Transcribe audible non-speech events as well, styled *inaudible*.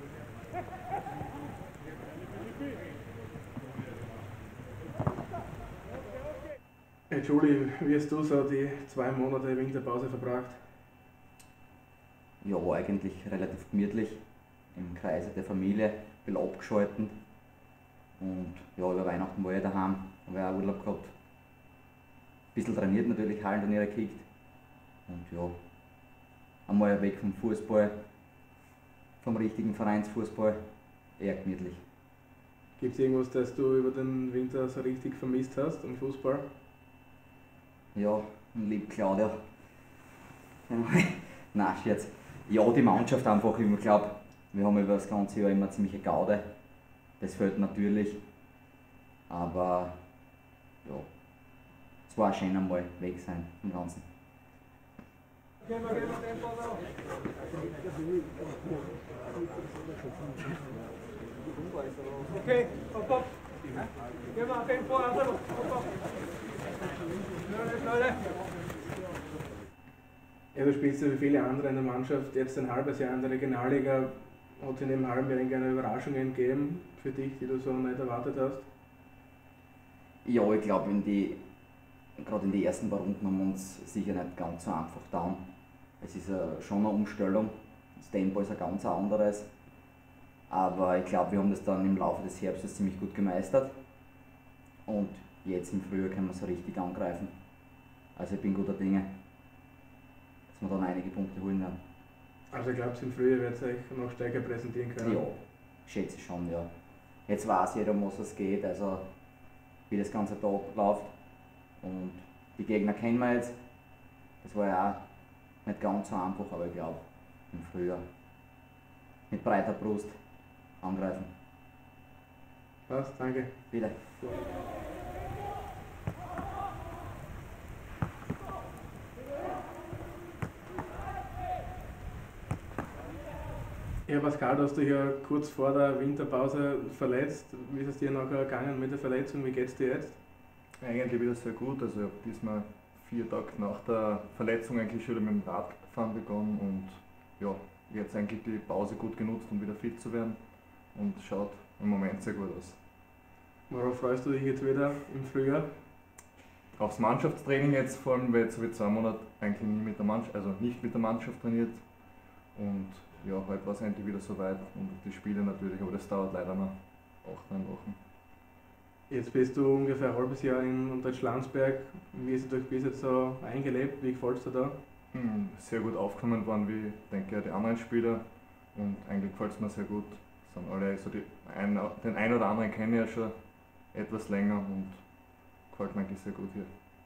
Hey Julie, wie hast du so die zwei Monate Winterpause verbracht? Ja, eigentlich relativ gemütlich, im Kreise der Familie, ein bisschen abgeschalten. Und ja, über Weihnachten war ich daheim, habe ich auch Urlaub gehabt. Ein bisschen trainiert natürlich, Hallenturniere gekickt. Und ja, einmal weg vom Fußball, vom richtigen Vereinsfußball, eher gemütlich. Gibt es irgendwas, das du über den Winter so richtig vermisst hast am Fußball? ja, lieb Claudia. *laughs* Nein, Scherz. Ja, die Mannschaft einfach, ich glaube, wir haben über das ganze Jahr immer ziemliche Gaude. Das fällt natürlich. Aber ja, es war schön einmal weg sein vom Ganzen. Okay, hopp, hopp. Gehen wir Tempo, hopp, hopp. Ja, du spielst ja wie viele andere in der Mannschaft jetzt ein halbes Jahr in der Regionalliga. Hat es in dem halben Jahr irgendeine Überraschungen gegeben für dich, die du so nicht erwartet hast? Ja, ich glaube, in die, gerade in den ersten paar Runden haben wir uns sicher nicht ganz so einfach getan. Es ist schon eine Umstellung. Das Tempo ist ein ganz anderes. Aber ich glaube, wir haben das dann im Laufe des Herbstes ziemlich gut gemeistert. Und jetzt im Frühjahr können wir so richtig angreifen. Also ich bin guter Dinge, dass wir dann einige Punkte holen werden. Also ich glaube, im Frühjahr wird es euch noch stärker präsentieren können? Ja, schätze schon, ja. Jetzt weiß jeder, um was es geht, also wie das Ganze da abläuft. Und die Gegner kennen wir jetzt. Das war ja auch nicht ganz so einfach, aber ich glaube, im Frühjahr mit breiter Brust angreifen. Passt, danke. Bitte. Ja, Pascal, du hast dich ja kurz vor der Winterpause verletzt. Wie ist es dir nachher gegangen mit der Verletzung? Wie geht's dir jetzt? Eigentlich wieder sehr gut. Also ich habe diesmal vier Tage nach der Verletzung eigentlich schon wieder mit dem Radfahren begonnen und ja, jetzt eigentlich die Pause gut genutzt, um wieder fit zu werden und schaut im Moment sehr gut aus. Worauf freust du dich jetzt wieder im Frühjahr? Aufs Mannschaftstraining jetzt vor allem, weil jetzt habe ich zwei Monate eigentlich nie mit der Mannschaft, also nicht mit der Mannschaft trainiert und ja, heute war es endlich wieder soweit und die Spiele natürlich, aber das dauert leider noch acht, neun Wochen. Jetzt bist du ungefähr ein halbes Jahr in Deutschlandsberg. Wie ist es durch bis jetzt so eingelebt? Wie gefällt es dir da? Hm, Sehr gut aufgenommen worden, wie denke ich, die anderen Spieler und eigentlich gefällt es mir sehr gut. Sind alle, so die ein, den einen oder anderen kenne ich ja schon etwas länger und gefällt mir eigentlich sehr gut hier.